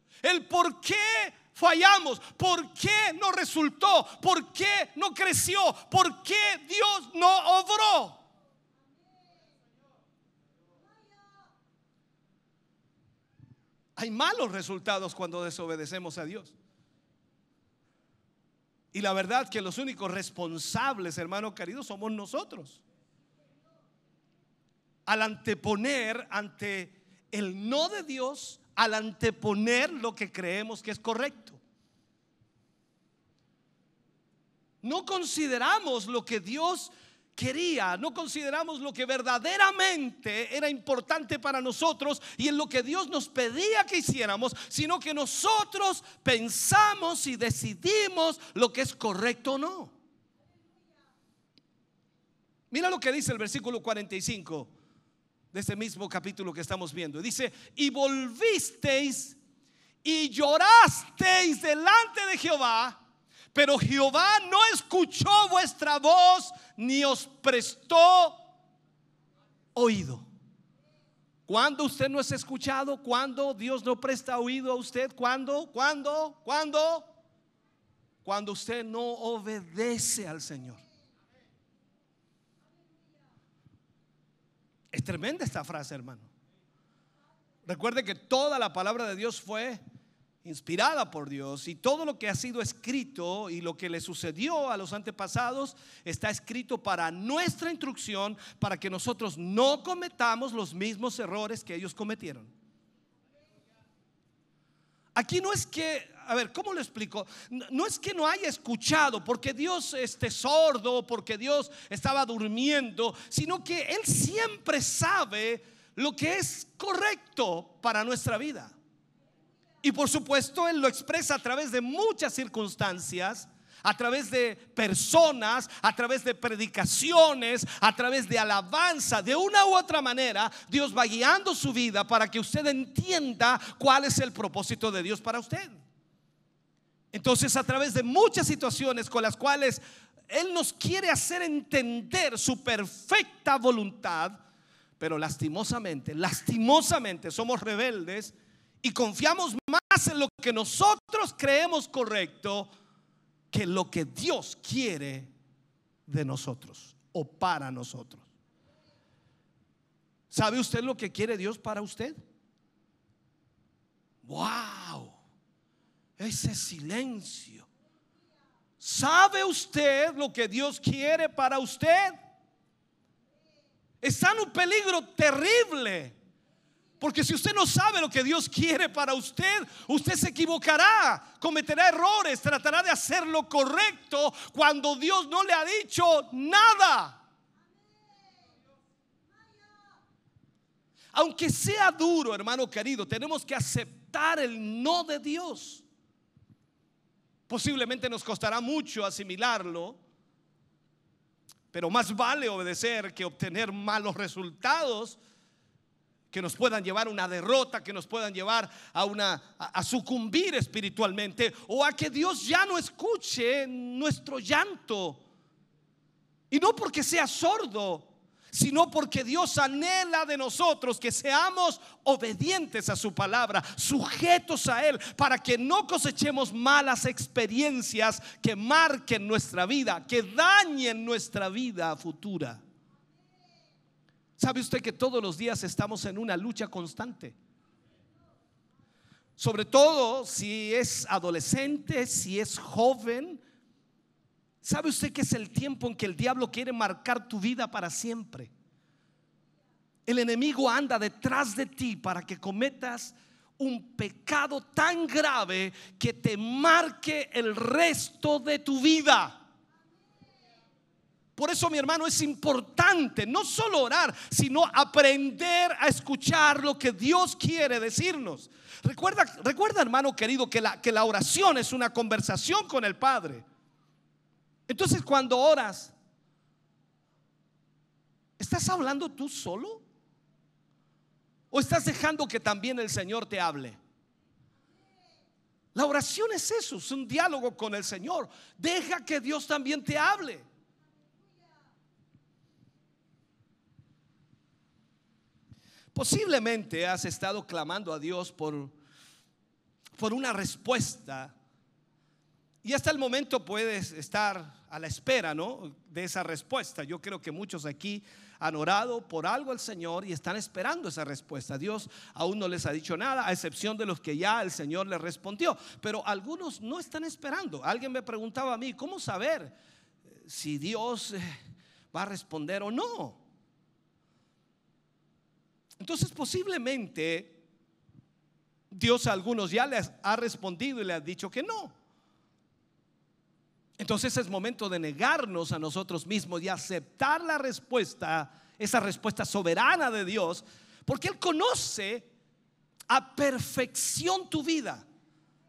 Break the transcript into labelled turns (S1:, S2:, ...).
S1: el por qué fallamos, por qué no resultó, por qué no creció, por qué Dios no obró. Hay malos resultados cuando desobedecemos a Dios. Y la verdad que los únicos responsables, hermano querido, somos nosotros. Al anteponer ante el no de Dios al anteponer lo que creemos que es correcto. no consideramos lo que Dios quería, no consideramos lo que verdaderamente era importante para nosotros y en lo que Dios nos pedía que hiciéramos, sino que nosotros pensamos y decidimos lo que es correcto o no. Mira lo que dice el versículo 45 de este mismo capítulo que estamos viendo. Dice, y volvisteis y llorasteis delante de Jehová pero Jehová no escuchó vuestra voz ni os prestó oído. ¿Cuándo usted no es escuchado? ¿Cuándo Dios no presta oído a usted? ¿Cuándo? ¿Cuándo? ¿Cuándo? Cuando usted no obedece al Señor. Es tremenda esta frase, hermano. Recuerde que toda la palabra de Dios fue inspirada por Dios y todo lo que ha sido escrito y lo que le sucedió a los antepasados está escrito para nuestra instrucción, para que nosotros no cometamos los mismos errores que ellos cometieron. Aquí no es que, a ver, ¿cómo lo explico? No es que no haya escuchado porque Dios esté sordo, porque Dios estaba durmiendo, sino que Él siempre sabe lo que es correcto para nuestra vida. Y por supuesto, Él lo expresa a través de muchas circunstancias, a través de personas, a través de predicaciones, a través de alabanza. De una u otra manera, Dios va guiando su vida para que usted entienda cuál es el propósito de Dios para usted. Entonces, a través de muchas situaciones con las cuales Él nos quiere hacer entender su perfecta voluntad, pero lastimosamente, lastimosamente somos rebeldes y confiamos más en lo que nosotros creemos correcto que lo que Dios quiere de nosotros o para nosotros. ¿Sabe usted lo que quiere Dios para usted? ¡Wow! Ese silencio. ¿Sabe usted lo que Dios quiere para usted? Está en un peligro terrible porque si usted no sabe lo que Dios quiere para usted, usted se equivocará, cometerá errores, tratará de hacer lo correcto cuando Dios no le ha dicho nada. Aunque sea duro, hermano querido, tenemos que aceptar el no de Dios. Posiblemente nos costará mucho asimilarlo, pero más vale obedecer que obtener malos resultados que nos puedan llevar a una derrota, que nos puedan llevar a una a, sucumbir espiritualmente o a que Dios ya no escuche nuestro llanto. Y no porque sea sordo, sino porque Dios anhela de nosotros que seamos obedientes a su palabra, sujetos a Él, para que no cosechemos malas experiencias que marquen nuestra vida, que dañen nuestra vida futura. ¿Sabe usted que todos los días estamos en una lucha constante? Sobre todo si es adolescente, si es joven. ¿Sabe usted que es el tiempo en que el diablo quiere marcar tu vida para siempre? El enemigo anda detrás de ti para que cometas un pecado tan grave que te marque el resto de tu vida. Por eso, mi hermano, es importante no solo orar, sino aprender a escuchar lo que Dios quiere decirnos. Recuerda, recuerda hermano querido, que la, que la oración es una conversación con el Padre. Entonces, cuando oras, ¿estás hablando tú solo? ¿O estás dejando que también el Señor te hable? La oración es eso, es un diálogo con el Señor. Deja que Dios también te hable. Posiblemente has estado clamando a Dios por, por una respuesta y hasta el momento puedes estar a la espera, ¿no? De esa respuesta. Yo creo que muchos aquí han orado por algo al Señor y están esperando esa respuesta. Dios aún no les ha dicho nada, a excepción de los que ya el Señor les respondió. Pero algunos no están esperando. Alguien me preguntaba a mí, ¿cómo saber si Dios eh, va a responder o no? Entonces posiblemente Dios a algunos ya les ha respondido y le ha dicho que no. Entonces es momento de negarnos a nosotros mismos y aceptar la respuesta, esa respuesta soberana de Dios, porque Él conoce a perfección tu vida.